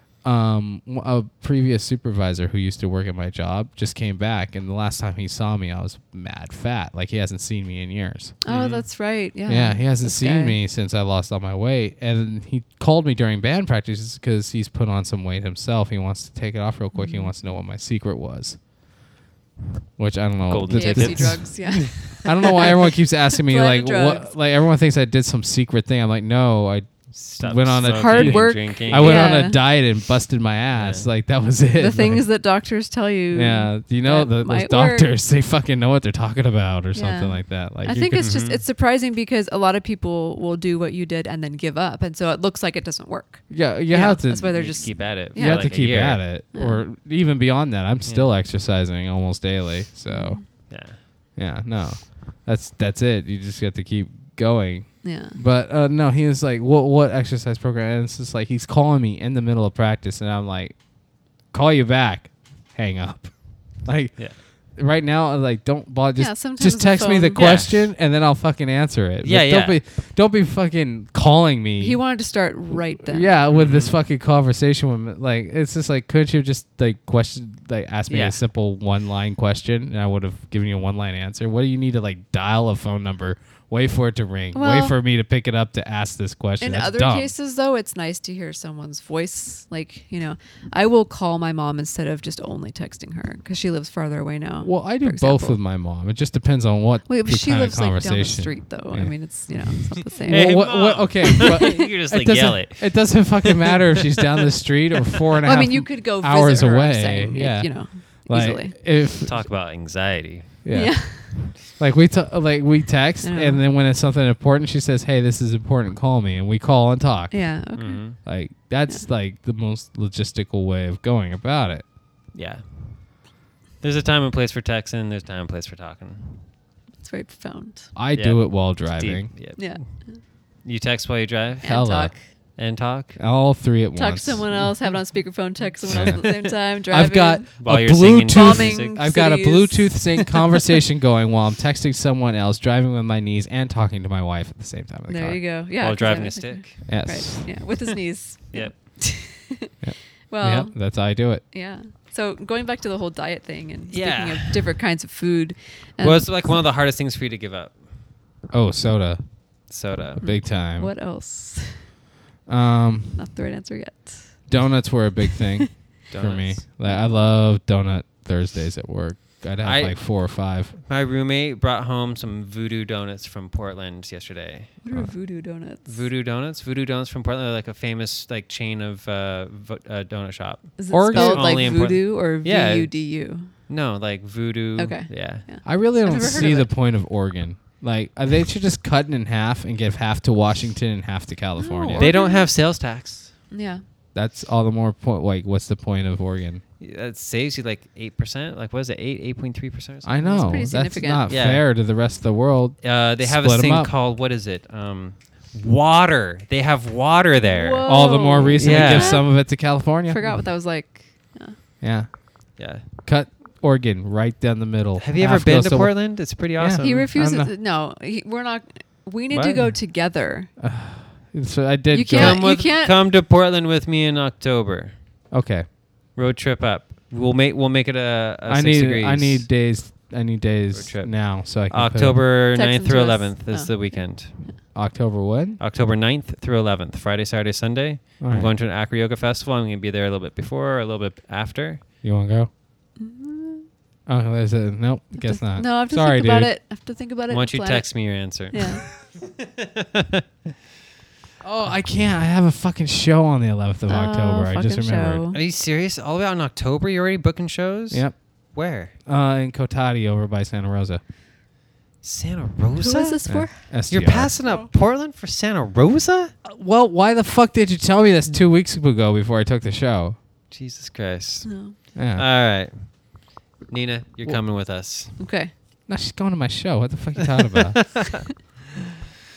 um w- a previous supervisor who used to work at my job just came back and the last time he saw me I was mad fat like he hasn't seen me in years. Oh, that's right. Yeah. Mm-hmm. Yeah, he hasn't This seen guy. me since I lost all my weight and he called me during band practices cuz he's put on some weight himself. He wants to take it off real quick. He wants to know what my secret was. Which I don't know. Golden Th- KFC tickets. that's- drugs. Yeah. I don't know why everyone keeps asking me Plan like drugs. what like everyone thinks I did some secret thing. I'm like, no, I Stop Went on a- smoking Hard and work. Drinking. I went on Yeah. a diet and busted my ass. Yeah. Like that was it. The Like, things that doctors tell you. Yeah, you know that the, those might work. doctors, they fucking know what they're talking about or Yeah. something like that. Like I you think could- Mm-hmm. it's just it's surprising because a lot of people will do what you did and then give up, and so it looks like it doesn't work. yeah, you yeah, have to that's why they're You just- keep at it. You you yeah, have like to keep at it. it, or even beyond that. I'm still exercising almost daily, so Yeah. yeah, no, that's that's it. You just have to keep going. Yeah. But uh, no, he was like, "What what exercise program?" And it's just like he's calling me in the middle of practice, and I'm like, "Call you back, hang up." Like Yeah. right now, I'm like don't bother. Yeah, Just sometimes just the text me the phone- Yeah. question, and then I'll fucking answer it. But Yeah, don't yeah. be don't be fucking calling me. He wanted to start right then. yeah, with this Mm-hmm. fucking conversation with me. like it's just like could you just like question like ask me Yeah. a simple one line question and I would have given you a one line answer. What do you need to like dial a phone number, wait for it to ring, Well- wait for me to pick it up to ask this question. In That's other dumb. cases, though, it's nice to hear someone's voice. Like, you know, I will call my mom instead of just only texting her because she lives farther away now. well, I do for both example. with my mom. It just depends on what Wait, the but she kind lives of like conversation. down the street, though. I Yeah. mean, it's you know, it's not the same. Hey, well, what, what, Mom. okay, but you could just like doesn't- yell it. It doesn't fucking matter if she's down the street or four and a Well, half I mean, you could go visit hours her, I'm away. saying, if- yeah, you know, like, easily. If Talk about anxiety. yeah. Like we t- like we text, I know. and then when it's something important, she says, "Hey, this is important. Call me," and we call and talk. yeah. Okay. Mm-hmm. Like that's like the most logistical way of going about it. Yeah. There's a time and place for texting. There's time and place for talking. It's very profound. I Yeah. do it while Deep. driving. Yep. Yeah. You text while you drive And Hella. talk. and talk. All three at Talk to once. someone else, have it on speakerphone, text someone Yeah. else at the same time, driving. I've got While a you're singing Bluetooth. music. Bombing. I've got a cities. Bluetooth sync conversation going while I'm texting someone else, driving with my knees, and talking to my wife at the same time. in the There car. you go. Yeah. while driving a exactly. stick. Yes. Right. Yeah. With his knees. Yep. Well, yeah, that's how I do it. yeah. So going back to the whole diet thing and Yeah. speaking of different kinds of food. and- Well, it's like one of the hardest things for you to give up. Oh, soda, Soda. big time. Mm. What else? Um, Not the right answer yet. donuts were a big thing. for me. Donuts. Like, I love donut Thursdays at work. I'd have I- like four or five. My roommate brought home some voodoo donuts from Portland yesterday. What are Uh, voodoo donuts? Voodoo donuts, voodoo donuts from Portland, are like a famous like chain of uh, vo- uh, donut shop. Is it Oregon- spelled like Only in Portland. voodoo or V Yeah. U D U? No, like voodoo. Okay. Yeah. Yeah. I really I've don't never heard see of the it. point of Oregon. Like uh, they should just cut it in half and give half to Washington and half to California. No. They don't have sales tax. Yeah. That's all the more point. Like, what's the point of Oregon? Uh, It saves you like eight percent. Like what is it? Eight, eight point three percent. I know pretty that's, significant. not Yeah. fair to the rest of the world. Uh, they have Split a 'em thing up. called what is it? Um, water. They have water there. Oh, Whoa. All the more reason Yeah. to give some of it to California. Oh. Forgot what that was like. Yeah. Yeah, Yeah. cut Oregon right down the middle. Have you ever Half been goes to Portland? It's pretty Yeah. awesome. He Um, refuses. I'm no, he, we're not. We need to What? go together. So I did. You go- can't- come with, you can't- come to Portland with me in October. Okay, Road trip up. We'll make we'll make it a, a I Uh, six need. degrees. I need days. I need Road days trip. now so I can put 'em- October Text 9th them through to us. 11th is Oh. the weekend. October when? October 9th through 11th, Friday, Saturday, Sunday. All I'm right. going to an Acro Yoga Festival. I'm going to be there a little bit before or a little bit after. You want to go? Mm-hmm. Oh, there's a nope. Guess not. No, I have to Sorry, think about dude. it. I have to think about it. Why don't you plan text me your answer? It. Yeah. Oh, I can't. I have a fucking show on the 11th of Oh, October. I just fucking remembered. Are you serious? All the way out in October? You're already booking shows? Yep. Where? Uh, in Cotati over by Santa Rosa. Santa Who Rosa? is this for? Uh, You're STR. passing up Portland for Santa Rosa? Uh, Well, why the fuck did you tell me this Mm. two weeks ago before I took the show? Jesus Christ. No. All Yeah. right. Nina, you're Wh- coming with us. Okay. no, she's going to my show. What the fuck you talking about?